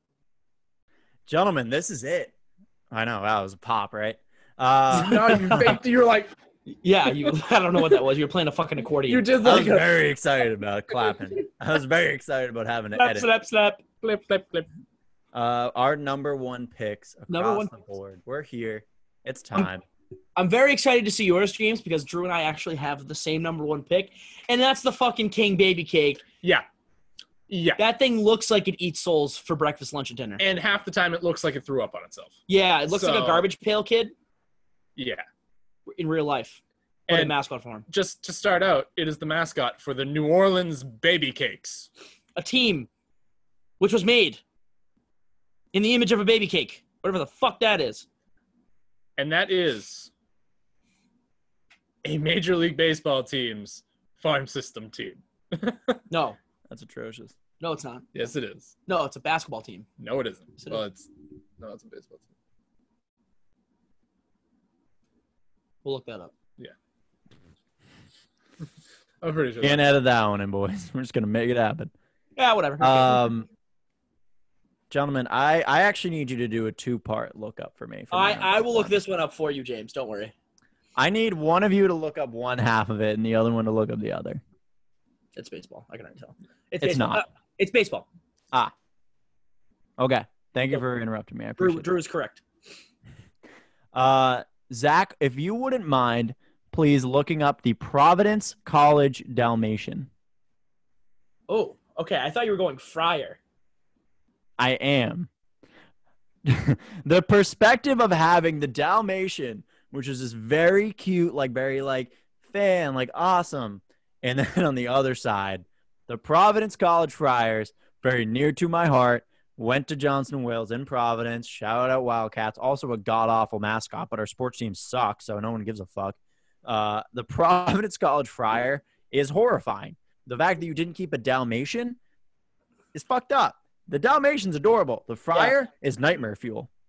Gentlemen, this is it. I know that was a pop, right? Uh, no, you faked. You're like Yeah, you. I don't know what that was. You were playing a fucking accordion. you did I was like a very excited about clapping. I was very excited about having to slap, edit. slap, slap. flip, flip, flip. Uh, our number one picks across Number one the picks. board. We're here. It's I'm- time. I'm very excited to see yours, James, because Drew and I actually have the same number one pick, and that's the fucking King Baby Cake. Yeah, yeah. That thing looks like it eats souls for breakfast, lunch, and dinner. And half the time, it looks like it threw up on itself. Yeah, it looks like a So- garbage pail kid Yeah. in real life, but in And mascot form. just to start out, it is the mascot for the New Orleans Baby Cakes. A team, which was made in the image of a baby cake, whatever the fuck that is. and that is a Major League Baseball team's farm system team. No, That's atrocious. no, it's not. Yes, it is. No, it's a basketball team. No, it isn't. Yes, it Well, it's no, it's a baseball team. We'll look that up. I'm pretty sure. Can't edit that one in, boys. We're just gonna make it happen. Yeah, whatever. Um, gentlemen, I I actually need you to do a two part lookup for me. For I, my I will look one. this one up for you, James. Don't worry. I need one of you to look up one half of it and the other one to look up the other. It's baseball. I can already tell. It's baseball. not. Uh, it's baseball. Okay. Thank you for interrupting me. I appreciate Drew, it. Drew is correct. Uh, Zach, if you wouldn't mind, please looking up the Providence College Dalmatian. Oh, okay. I thought you were going Fryer. I am. the perspective of having the Dalmatian, which is this very cute, like very like fan, like awesome. And then on the other side, the Providence College Friars, very near to my heart, went to Johnston Wales in Providence. Shout out Wildcats, also a god awful mascot, but our sports team sucks, so no one gives a fuck. Uh, the Providence College Friar is horrifying. The fact that you didn't keep a Dalmatian is fucked up. The Dalmatian's adorable. The Friar is nightmare fuel.